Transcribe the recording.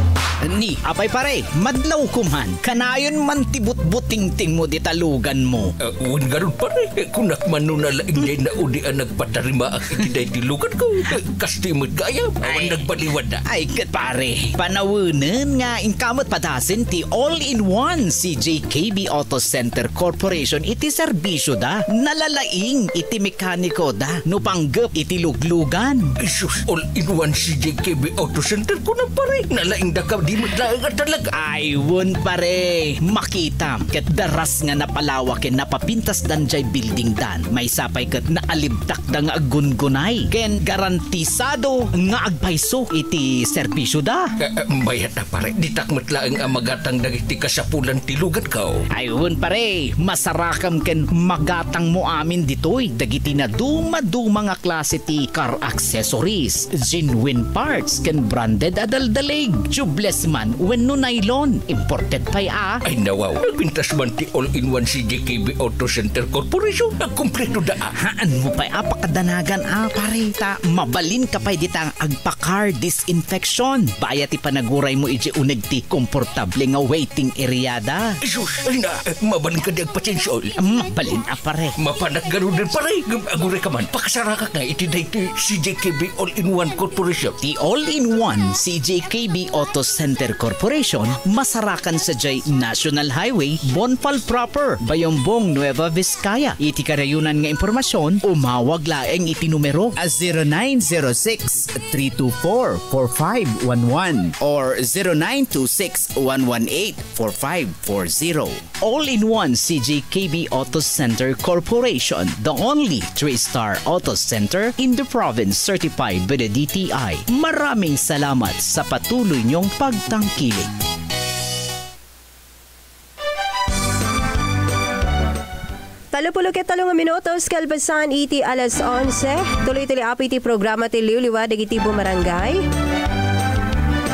Ni, apay pare, madlaw kuman. Kanayon man tibut-buting-ting mo di talugan mo. Uh, un ganun pare, kung nakmanuna laing day na udi ang nagpatarima ang itiday tilugan ko. Kastimot gaya, awan nagbaliwad na. Ay, kat pare, panawunan nga inkamot padasin ti all-in-one CJKB Auto Center Corporation iti serbisyo da. Nalalaing iti mekaniko da. No panggap iti luglugan. Isus, all-in-one CJKB Auto Center ko na pare. Nalaing da ka di maglaga talaga. Ay, won pare. Makita, ket daras nga napalawak ken napapintas dan jay building dan. May sapay ket naalibtak da nga agungunay. Ken garantisado nga agpaiso iti serbisyo da. Uh, bayat na pare, di takmat laang ang magatang dagiti kasapulan tilugan ka. Ay, won pare. Masarakam ken magatang mo amin ditoy. Dagiti na duma-duma nga klase ti car accessories, genuine parts, ken branded adaldalig, tubeless man wenno nylon. Imported pa ah. Ay nawaw, nagpintas man ti all-in-one CJKB Auto Center Corporation. Ang kumpleto da. Haan mo pa apakadanagan ah pare. Ta mabalin ka pa ditang agpa-car disinfection. Baya ti panaguray mo iji uneg ti komportable nga waiting area da. Jesus, ay na, mabalin ka di agpatsensyon. Mabalin ah pare. Mapanak ganun din pare. Aguray ka man, pakasara ka nga iti day ti CJKB All-in-One Corporation. Ti All-in-One CJKB Auto Center Corporation masarakan sa Jay National Highway, Bonfal Proper, Bayombong, Nueva Vizcaya. Iti karayunan nga informasyon, umawag laeng iti numero a 0906-324-4511 or 0926-118-4540. All-in-one CJKB Auto Center Corporation, the only three-star auto center in the province certified by the DTI. Maraming salamat sa patuloy niyong pagtangkilik. Talupulok at talong minutos, kalbasan iti alas 11. Tuloy-tuloy api iti programa ti Liuliwa, dagiti bumarangay.